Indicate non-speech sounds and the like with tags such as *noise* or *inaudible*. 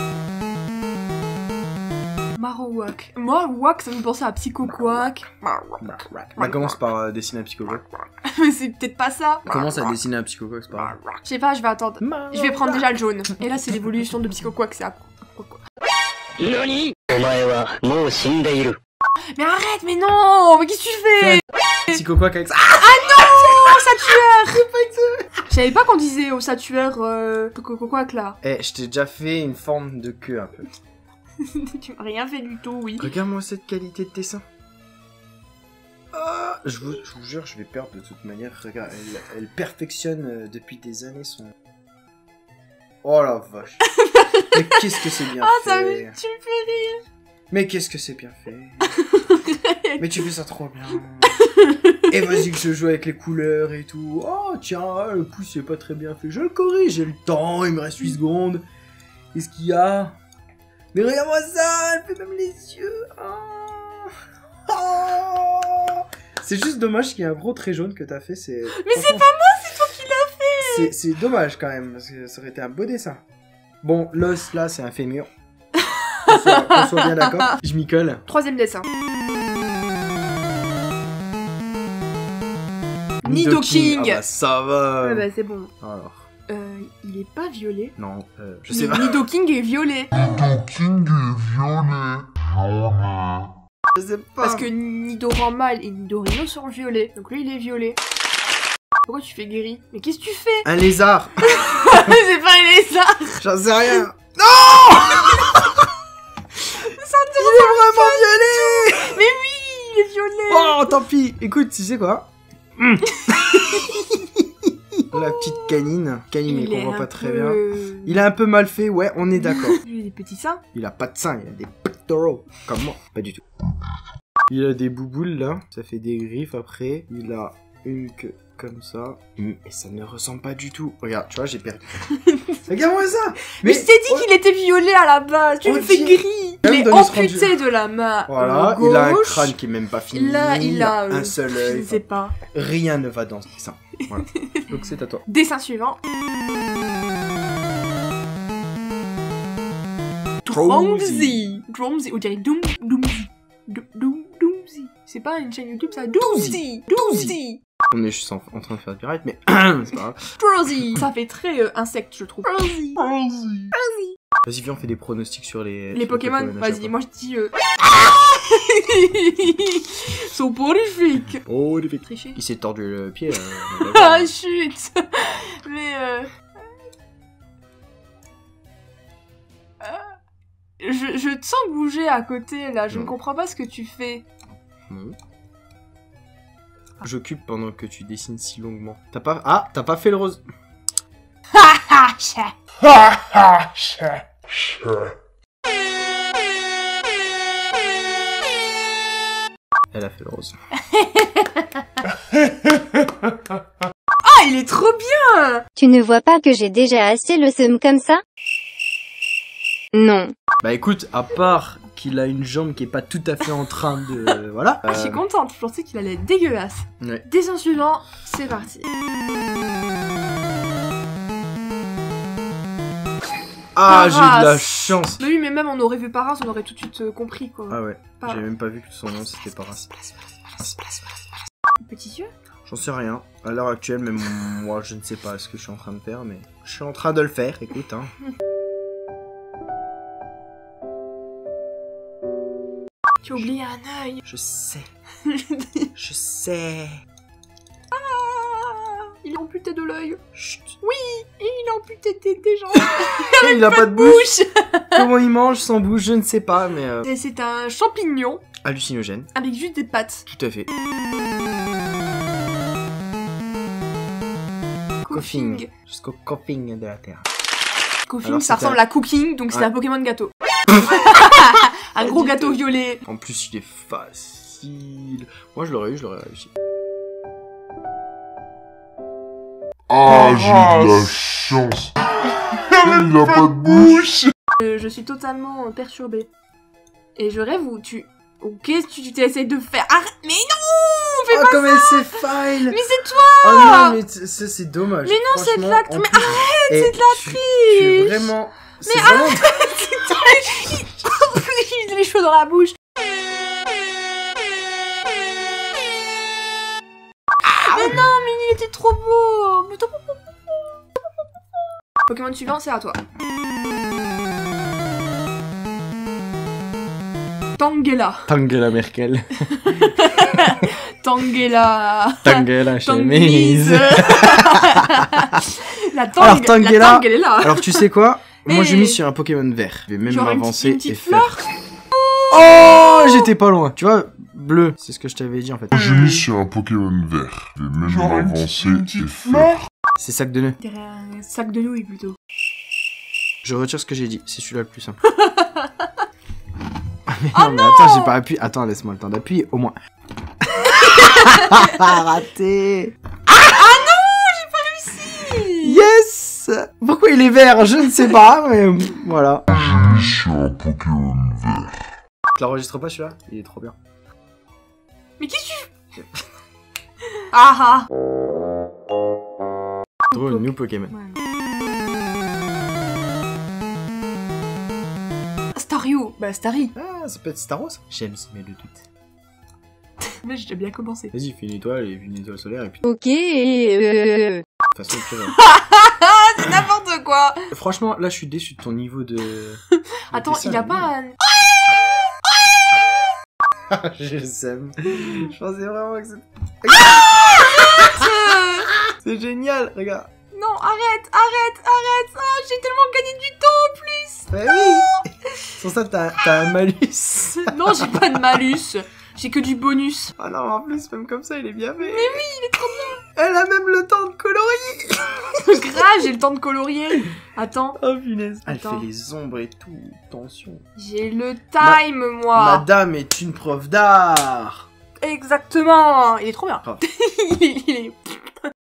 Marowak. Marowak, ça me penser à Psychoquack. Bah, bah, commence par euh, dessiner un Psychoquack. *laughs* Mais c'est peut-être pas ça. Commence à dessiner un Psychoquack, c'est pas. Je sais pas, je vais attendre. Je vais prendre déjà le jaune. Et là, c'est l'évolution de Psychoquack, c'est après. Nani Mais arrête, mais non Mais qu'est-ce que tu fais? Psychoquack avec ça. Ah, ah non *laughs* Satueur Je savais pas qu'on disait au Satueur euh, Psychoquack là. Eh, je t'ai déjà fait une forme de queue un peu. *laughs* tu m'as rien fait du tout, oui. Regarde-moi cette qualité de dessin. Ah, je, vous, je vous jure, je vais perdre de toute manière. Regarde, elle, elle perfectionne euh, depuis des années son. Oh la vache. *laughs* Mais qu'est-ce que c'est bien Ah, ça me... fait. Tu me fais rire Mais qu'est-ce que c'est bien fait. *laughs* Mais tu fais ça trop bien. Et vas-y que je joue avec les couleurs et tout. Oh tiens, le pouce c'est pas très bien fait. Je le corrige, j'ai le temps, il me reste 8 secondes. Qu'est-ce qu'il y a? Mais regarde-moi ça, elle fait même les yeux. Oh. Oh. C'est juste dommage qu'il y ait un gros trait jaune que t'as fait. C'est. Mais c'est pas moi, c'est toi qui l'as fait C'est dommage quand même, parce que ça aurait été un beau dessin. Bon, l'os là, c'est un fémur. Qu'on soit, bien d'accord. *laughs* Je m'y colle. Troisième dessin. Nidoking. Ah bah ça va. Ah bah c'est bon. Alors, Euh, il est pas violet. non, euh, je sais pas. Nidoking est violet. Je sais pas. Parce que Nidoran et Nidorino sont violets. Donc lui il est violet. Pourquoi tu fais gris? Mais qu'est-ce que tu fais? Un lézard *laughs* C'est pas un lézard J'en sais rien Non *laughs* Il est vraiment violet Mais oui, il est violet Oh, tant pis Écoute, tu sais quoi? *laughs* La petite canine. Canine, mais Il voit un pas très peu- bien. Il est un peu mal fait, ouais, on est d'accord. *laughs* Il a des petits seins. Il a pas de seins, il a des pectoraux. Comme moi. Pas du tout. Il a des bouboules là, ça fait des griffes après. Il a une queue comme ça. Hmm, Et ça ne ressemble pas du tout. Regarde, tu vois, j'ai perdu. *laughs* Regarde-moi ça Mais, je t'ai dit qu'il était violet à la base. Tu le fais gris. Il est amputé de la main Voilà, gauche. il a un crâne qui est même pas fini. Là, il a un seul Je œil. ne sais pas. Rien ne va dans ce dessin. Voilà. *laughs* Donc c'est à toi. Dessin suivant. Dromzy. Dromzy. On dirait Doom. Doomzy. Do- Doom. Doomzy. C'est pas une chaîne YouTube, ça. Doomzy. Doomzy. On est juste en, en train de faire du pirate, mais *clears throat* c'est pas grave. Drowsy. Ça fait très euh, insecte, je trouve. Drowsy. Vas-y, viens, on fait des pronostics sur les. Les sur Pokémon, vas-y, moi je dis. euh, sont prolifiques. Oh, les pics. Tricher. Il s'est tordu le pied. euh, *laughs* Ah chut *laughs* Mais euh... euh, Je, je te sens bouger à côté là, je ne Non. comprends pas ce que tu fais. Non. J'occupe pendant que tu dessines si longuement. T'as pas... Ah, t'as pas fait le rose. *laughs* Ah, chat. Elle a fait le rose. *laughs* Ah, il est trop bien Tu ne vois pas que j'ai déjà assez le seum comme ça? Non. Bah écoute, à part qu'il a une jambe qui est pas tout à fait en train de... voilà. Ah, Je suis Euh, contente, je pensais qu'il allait être dégueulasse. Ouais. Dessin suivant, c'est parti. Ah, j'ai eu de la chance. Mais oui, mais même on aurait vu Paras, on aurait tout de suite euh, compris quoi. Ah ouais, Paras. j'ai même pas vu que son nom c'était Paras. Petits yeux? J'en sais rien. À l'heure actuelle, même *laughs* moi, je ne sais pas ce que je suis en train de faire, mais je suis en train de le faire. Écoute, hein. *laughs* Tu as oublié un œil. Je sais, *laughs* je sais. Amputé de l'œil. Chut. Et il est amputé des, des jambes. *laughs* il a pas de bouche. Comment il mange sans bouche, je ne sais pas, mais euh, Et C'est un champignon hallucinogène. avec juste des pattes. Tout à fait. Coughing. Jusqu'au coughing de la terre. Coughing, ça ressemble à cooking, donc c'est un Pokémon gâteau. *laughs* un gros gâteau violet. En plus, il est facile. Moi, je l'aurais eu, je l'aurais réussi. Ah, j'ai de la chance. *laughs* Il a pas de bouche. Euh, je suis totalement euh, perturbée. Et je rêve où tu... Ok, tu tu t'essayes de faire... Arrête Mais non Fais Oh, pas comme elle s'effaille Mais c'est toi Oh non, mais ça, c'est dommage. Mais non, c'est de en mais Et c'est de la tu- Tu es triche. vraiment... C'est vraiment... Il *laughs* a les cheveux dans la bouche Pokémon suivant, c'est à toi. Tangela. Tangela Merkel. *laughs* Tangela. Tangela Tanguise. *laughs* la tang... Alors, Tangela- La tang, elle est là. Alors, tu sais quoi *laughs* Moi, j'ai mis sur un Pokémon vert. Je vais même m'avancer et faire... Oh J'étais pas loin. Tu vois, bleu, c'est ce que je t'avais dit, en fait. J'ai mis sur un Pokémon vert. Je vais même m'avancer et faire. C'est sac de nœuds. Derrière un sac de nouilles, plutôt. Je retire ce que j'ai dit. C'est celui-là le plus simple. *laughs* Ah, mais non, mais attends, j'ai pas appuyé. Attends, laisse-moi le temps d'appuyer, au moins. *laughs* Raté Yes Pourquoi il est vert? Je ne sais pas, mais voilà. J'ai mis sur un Pokémon vert. Tu l'enregistres pas celui-là? Il est trop bien. Mais qui tu... *laughs* Ah ah Drôle, new Pokémon. Stario Bah Starry Ah, ça peut être Staros J'aime semer le doute. Mais j'ai déjà bien commencé. Vas-y, fais une étoile et une étoile solaire et puis Ok, euh... de toute façon, Ah, c'est n'importe quoi Franchement, là, je suis déçu de ton niveau de. *laughs* de Attends, dessin, il a pas un... *laughs* je sème. Je pensais vraiment que c'était. C'est génial, regarde. Non, arrête, arrête, arrête Ah, j'ai tellement gagné du temps en plus Bah oui Sur ça, t'as t'as un malus. *laughs* Non, j'ai pas de malus J'ai que du bonus Ah non, en plus, même comme ça, il est bien fait. Mais oui, il est trop bien. Elle a même le temps de colorier. *laughs* Grave, j'ai le temps de colorier Attends, Oh punaise. Elle Attends. fait les ombres et tout. Attention. j'ai le time, moi Madame est une prof d'art. Exactement Il est trop bien Grave. *laughs* il est- il est-